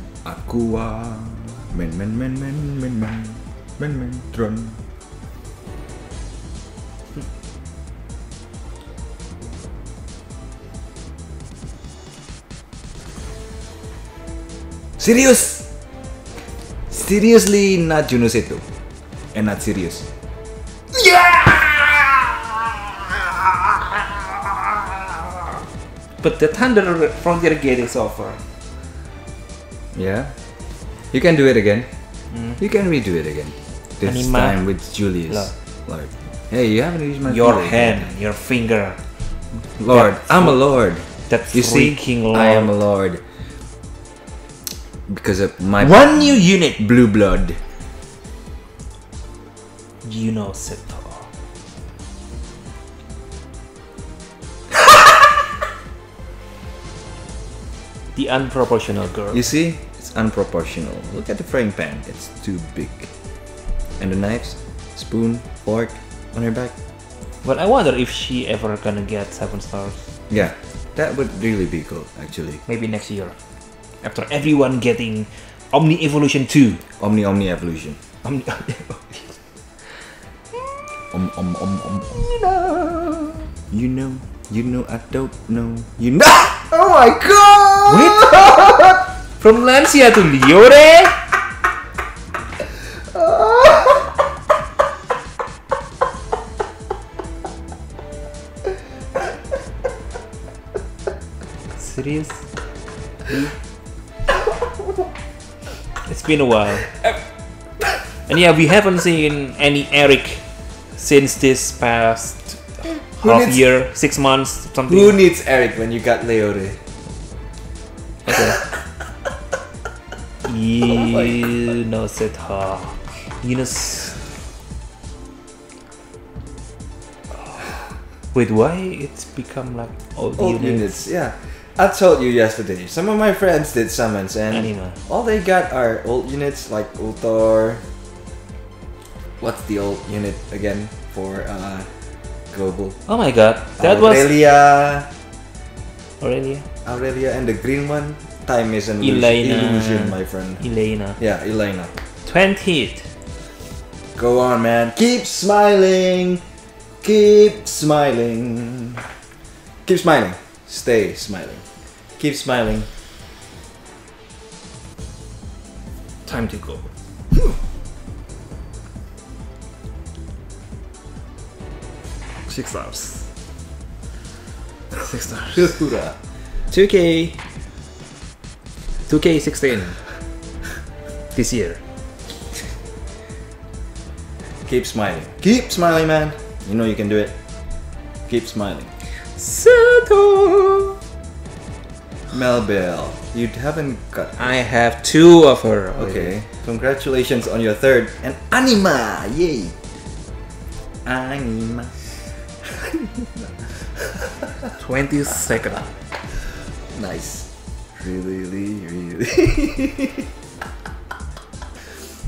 Aqua. Men, men, men, men, men, men. Men, men, tron. Serious? Seriously, not Junoseto. And not serious. But the Thunder from Frontier Gate is over. Yeah? You can do it again. Hmm. You can redo it again. This Anima. time with Julius. Lord. Lord. Hey, you haven't used my Your hand, yet. your finger. Lord. I'm a lord. That You see? lord. I am a lord. Because of my One new unit. blue blood. Yunoseto. The unproportional girl. You see? It's unproportional. Look at the frying pan. It's too big. And the knives, spoon, fork on her back. But I wonder if she ever gonna get seven stars. Yeah, that would really be cool, actually. Maybe next year. After everyone getting Omni Evolution 2. Omni Omni Evolution. Omni Om om om om. om. You know, you know, I don't know. You know. Oh my god! Wait! From Lancia to Liore? Serious? It's been a while. And yeah, we haven't seen any Eric since this past half needs- year, six months, something. Who needs Eric when you got Leore? Okay. Oh you know set ha. You know. Wait, why it's become like old, Old units, yeah. I told you yesterday. Some of my friends did summons, and Anima. all they got are old units like Ultor. What's the old unit again for uh, global? Oh my god, that was Aurelia, Aurelia, Aurelia, and the green one. Time is an Elena. illusion, my friend. Elena. Yeah, Elena. 20th. Go on, man. Keep smiling. Keep smiling. Keep smiling. Stay smiling. Keep smiling. Time to go. Six stars. Six stars. Shukura. 2K. 2K16. This year. Keep smiling. Keep smiling, man. You know you can do it. Keep smiling. Sato. Melbell, you haven't got. I have two of her. Okay. Congratulations on your third. And Anima! Yay! Anima. 20 second. Nice. Really, really, really.